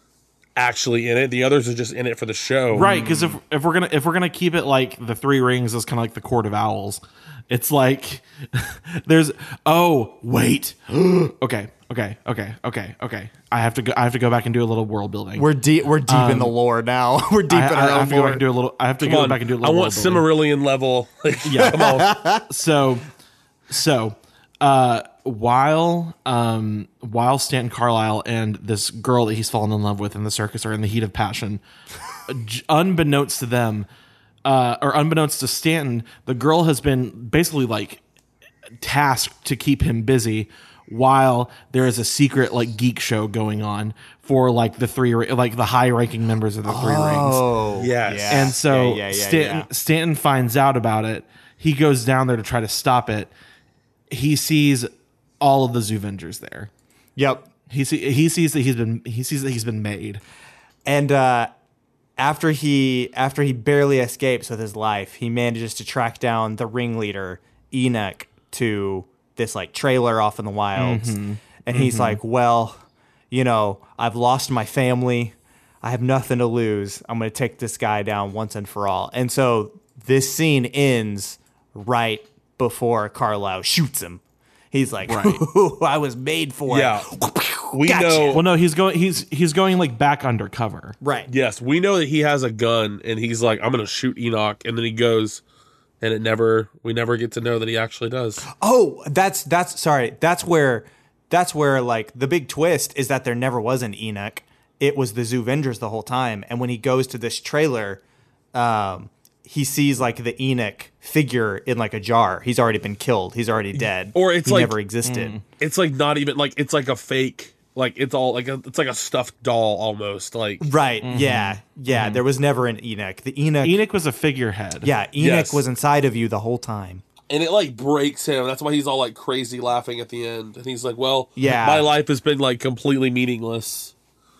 actually in it. The others are just in it for the show. right because if, if we're gonna if we're gonna keep it like the three rings is kind of like the court of owls it's like there's oh wait okay okay okay okay okay i have to go i have to go back and do a little world building We're deep. We're deep in the lore now. We're deep Um, I, in I, our I own have to go back lore. and do a little i have to Come go on. back and do a I little want world building. Cimmerillion level. Like, yeah. Come on. so so uh while um while Stanton Carlisle and this girl that he's fallen in love with in the circus are in the heat of passion j- unbeknownst to them uh or unbeknownst to Stanton the girl has been basically like tasked to keep him busy while there is a secret like geek show going on for like the three ri- like the high ranking members of the three rings Oh, Yes. yeah. and so yeah, yeah, yeah, Stanton, Stanton finds out about it. He goes down there to try to stop it. He sees all of the Zoovengers there. yeah. Yep. He see, he sees that he's been he sees that he's been made. And uh, after he after he barely escapes with his life, he manages to track down the ringleader Enoch to this like trailer off in the wilds, and he's like, "Well, you know, I've lost my family. I have nothing to lose. I'm going to take this guy down once and for all." And so this scene ends right before Carlisle shoots him. He's like, "I was made for Yeah. it." We Gotcha. know. Well, no, he's going he's he's going like back undercover. Right. Yes, we know that he has a gun, and he's like, "I'm gonna shoot Enoch," and then he goes, and it never, we never get to know that he actually does. Oh, that's that's sorry. That's where that's where like the big twist is that there never was an Enoch. It was the Zoovengers the whole time. And when he goes to this trailer, um, he sees like the Enoch figure in like a jar. He's already been killed. He's already dead. Or it's he like- Mm. never existed. It's like not even like it's like a fake, like it's all like a, it's like a stuffed doll almost. Like Right. Mm-hmm. Yeah. Yeah. There was never an Enoch. The Enoch. Enoch was a figurehead. yeah. Enoch Yes. was inside of you the whole time. and it like breaks him. That's why he's all like crazy laughing at the end. And he's like, Well, Yeah. my life has been like completely meaningless.